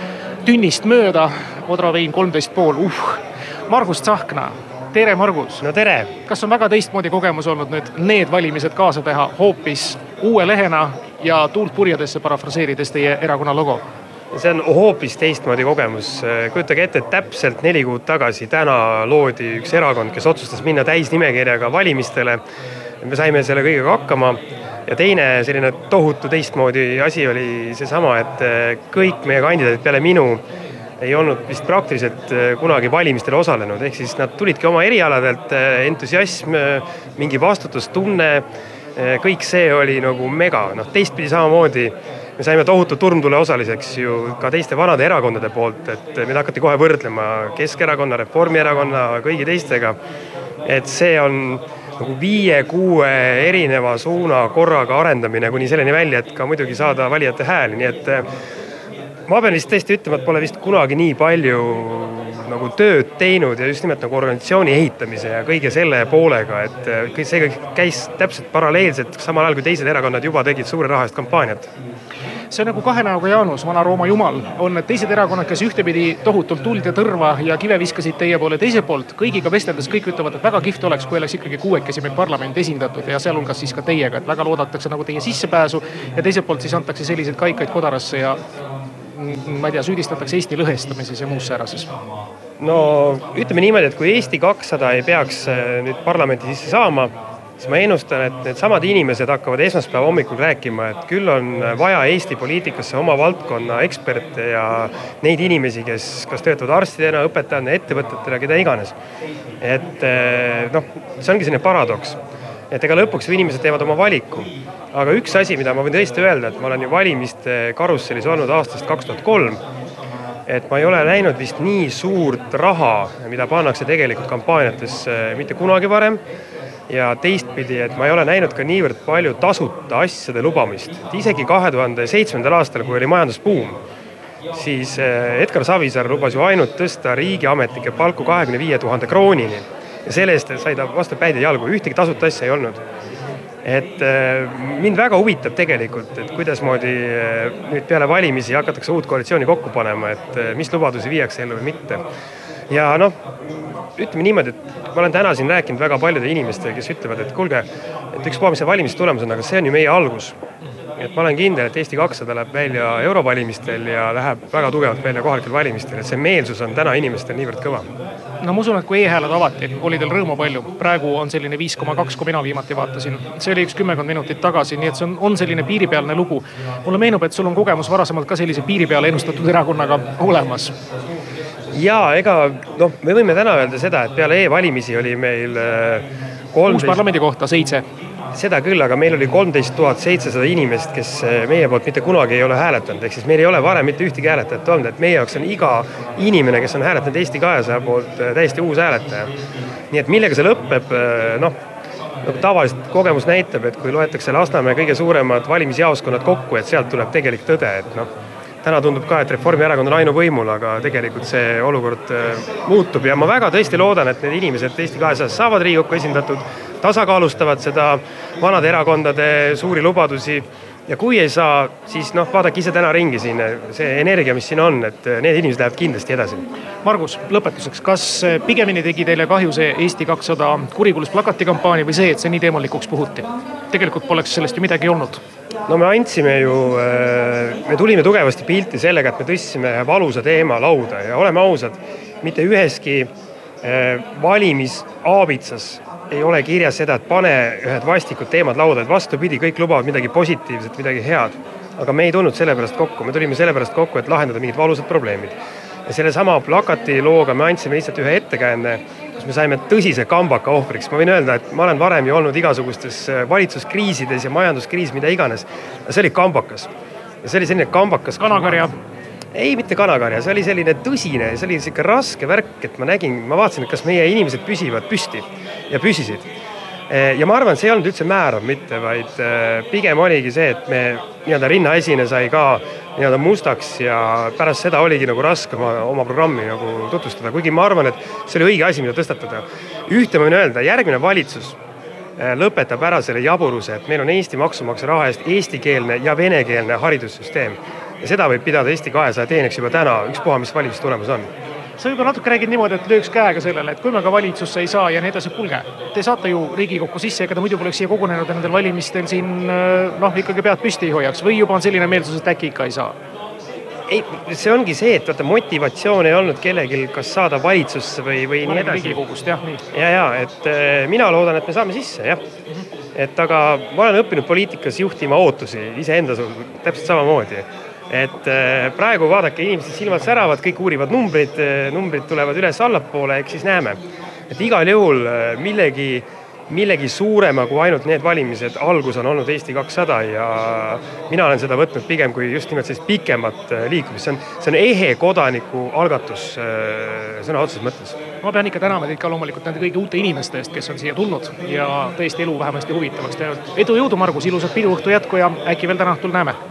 tünnist mööda. Odravein kolmteist pool, uh. Margus Tsahkna, tere, Margus. no tere. kas on väga teistmoodi kogemus olnud nüüd need valimised kaasa teha hoopis uue lehena ja tuult purjedesse parafraseerides teie erakonna logo? See on hoopis teistmoodi kogemus. kujutage ette, et täpselt neli kuud tagasi täna loodi üks erakond, kes otsustas minna täisnimekirjaga valimistele. me saime selle kõigega hakkama ja teine selline tohutu teistmoodi asi oli seesama, et kõik meie kandidaadid peale minu ei olnud vist praktiliselt kunagi valimistel osalenud, ehk siis nad tulidki oma erialadelt, entusiasm, mingi vastutustunne. kõik see oli nagu mega, noh teistpidi samamoodi me saime tohutu turmtule osaliseks ju ka teiste vanade erakondade poolt, et meid hakati kohe võrdlema Keskerakonna, Reformierakonna, kõigi teistega. et see on nagu viie-kuue erineva suuna korraga arendamine kuni selleni välja, et ka muidugi saada valijate hääli, nii et ma pean vist tõesti ütlema, et pole vist kunagi nii palju nagu tööd teinud ja just nimelt nagu organisatsiooni ehitamise ja kõige selle poolega, et kõik see käis täpselt paralleelselt, samal ajal kui teised erakonnad juba tegid suure raha eest kampaaniat see on nagu kahe näoga Jaanus, Vana-Rooma jumal, on need teised erakonnad, kes ühtepidi tohutult tuld ja tõrva ja kive viskasid teie poole, teiselt poolt kõigiga vesteldes kõik ütlevad, et väga kihvt oleks, kui oleks ikkagi kuuekesi meil parlament esindatud ja sealhulgas siis ka teiega, et väga loodetakse nagu teie sissepääsu ja teiselt poolt siis antakse selliseid kaikaid kodarasse ja ma ei tea, süüdistatakse Eesti lõhestamises ja muus säärases? no ütleme niimoodi, et kui Eesti kakssada ei peaks äh, nüüd parlamenti sisse saama, siis ma ennustan, et needsamad inimesed hakkavad esmaspäeva hommikul rääkima, et küll on vaja Eesti poliitikasse oma valdkonna eksperte ja neid inimesi, kes kas töötavad arstidena, õpetajana, ettevõtetena, keda iganes. et äh, noh, see ongi selline paradoks et ega lõpuks inimesed teevad oma valiku. aga üks asi, mida ma võin tõesti öelda, et ma olen ju valimiste karussellis olnud aastast kaks tuhat kolm. et ma ei ole näinud vist nii suurt raha, mida pannakse tegelikult kampaaniatesse mitte kunagi varem. Ja teistpidi, et ma ei ole näinud ka niivõrd palju tasuta asjade lubamist, isegi kahe tuhande seitsmendal aastal, kui oli majandusbuum siis eh, Edgar Savisaar lubas ju ainult tõsta riigiametnike palku kahekümne viie tuhande kroonini ja selle eest sai ta vastu päid ja jalgu, ühtegi tasuta asja ei olnud. et äh, mind väga huvitab tegelikult, et kuidasmoodi äh, nüüd peale valimisi hakatakse uut koalitsiooni kokku panema, et mis lubadusi viiakse ellu või mitte. Ja noh, ütleme niimoodi, et ma olen täna siin rääkinud väga paljude inimestega, kes ütlevad, et kuulge, et ükspuha, mis see valimistulemus on, aga see on ju meie algus et ma olen kindel, et Eesti kakssada läheb välja eurovalimistel ja läheb väga tugevalt välja kohalikel valimistel, et see meelsus on täna inimestel niivõrd kõva. no ma usun, et kui e-hääled avati, oli teil rõõmu palju, praegu on selline viis koma kaks, kui mina viimati vaatasin. see oli üks kümmekond minutit tagasi, nii et see on, on selline piiripealne lugu. mulle meenub, et sul on kogemus varasemalt ka sellise piiri peale ennustatud erakonnaga olemas ja ega noh, me võime täna öelda seda, et peale e-valimisi oli meil äh, kolmteist. uus parlamendi kohta seitse seda küll, aga meil oli kolmteist tuhat seitsesada inimest, kes eh, meie poolt mitte kunagi ei ole hääletanud, ehk siis meil ei ole varem mitte ühtegi hääletajat olnud, et meie jaoks on iga inimene, kes on hääletanud Eesti kahesaja poolt eh, täiesti uus hääletaja. nii et millega see lõpeb, noh nagu tavaliselt kogemus näitab, et kui loetakse Lasnamäe kõige suuremad valimisjaoskonnad kokku, et sealt tuleb tegelik tõde, et noh täna tundub ka, et Reformierakond on ainuvõimul, aga tegelikult see olukord muutub ja ma väga tõesti loodan, et need inimesed Eesti kahesajas saavad Riigikokku esindatud tasakaalustavad seda vanade erakondade suuri lubadusi ja kui ei saa, siis noh, vaadake ise täna ringi siin, see energia, mis siin on, et need inimesed lähevad kindlasti edasi. Margus, lõpetuseks, kas pigemini tegi teile kahju see Eesti kakssada kurikuulus plakatikampaania või see, et see nii teemalikuks puhuti? tegelikult poleks sellest ju midagi olnud. no me andsime ju, äh, me tulime tugevasti pilti sellega, et me tõstsime valusa teema lauda ja oleme ausad, mitte üheski äh, valimisaabitsas ei ole kirjas seda, et pane ühed vastikud teemad lauda, et vastupidi, kõik lubavad midagi positiivset, midagi head. aga me ei tulnud sellepärast kokku, me tulime sellepärast kokku, et lahendada mingid valusad probleemid. ja sellesama plakati looga me andsime lihtsalt ühe ettekäände, kus me saime tõsise kambaka ohvriks, ma võin öelda, et ma olen varem ju olnud igasugustes äh, valitsuskriisides ja majanduskriis, mida iganes. see oli kambakas ja see oli selline kambakas. kanakarja ei, mitte kanakarja, see oli selline tõsine, see oli sihuke raske värk, et ma nägin, ma vaatasin, et kas meie inimesed püsivad püsti ja püsisid. Eh, ja ma arvan, et see ei olnud üldse määrav mitte, vaid eh, pigem oligi see, et me nii-öelda rinnaesine sai ka nii-öelda mustaks ja pärast seda oligi nagu raske oma, oma programmi nagu tutvustada, kuigi ma arvan, et see oli õige asi, mida tõstatada. ühte ma võin öelda, järgmine valitsus lõpetab ära selle jaburuse, et meil on Eesti maksumaksja raha eest eestikeelne ja venekeelne haridussüsteem. ja seda võib pidada Eesti kahesaja teeniks juba täna, ükspuha, mis valimistulemus on sa juba natuke räägid niimoodi, et lööks käega sellele, et kui me ka valitsusse ei saa ja nii edasi, kuulge, te saate ju Riigikokku sisse, ega te muidu poleks siia kogunenud ja nendel valimistel siin noh, ikkagi pead püsti ei hoiaks või juba on selline meelsus, et äkki ikka ei saa? Ei, see ongi see, et vaata motivatsioon ei olnud kellelgi, kas saada valitsusse või, või nii edasi. riigikogust jah, nii. ja, ja et äh, mina loodan, et me saame sisse jah mm. -hmm. et aga ma olen õppinud poliitikas juhtima ootusi iseenda suhtes täpselt samamoodi et äh, praegu vaadake, inimesed silmad säravad, kõik uurivad numbrid, äh, numbrid tulevad üles-allapoole, eks siis näeme. et igal juhul millegi, millegi suurema kui ainult need valimised, algus on olnud Eesti kakssada ja mina olen seda võtnud pigem kui just nimelt sellist pikemat liikumist, see on, see on ehe kodanikualgatus sõna otseses mõttes. ma pean ikka tänama teid ka loomulikult nende kõigi uute inimeste eest, kes on siia tulnud ja tõesti elu vähemasti huvitavaks teinud. edu, jõudu, Margus, ilusat piduõhtu jätku ja äkki veel täna õhtul näeme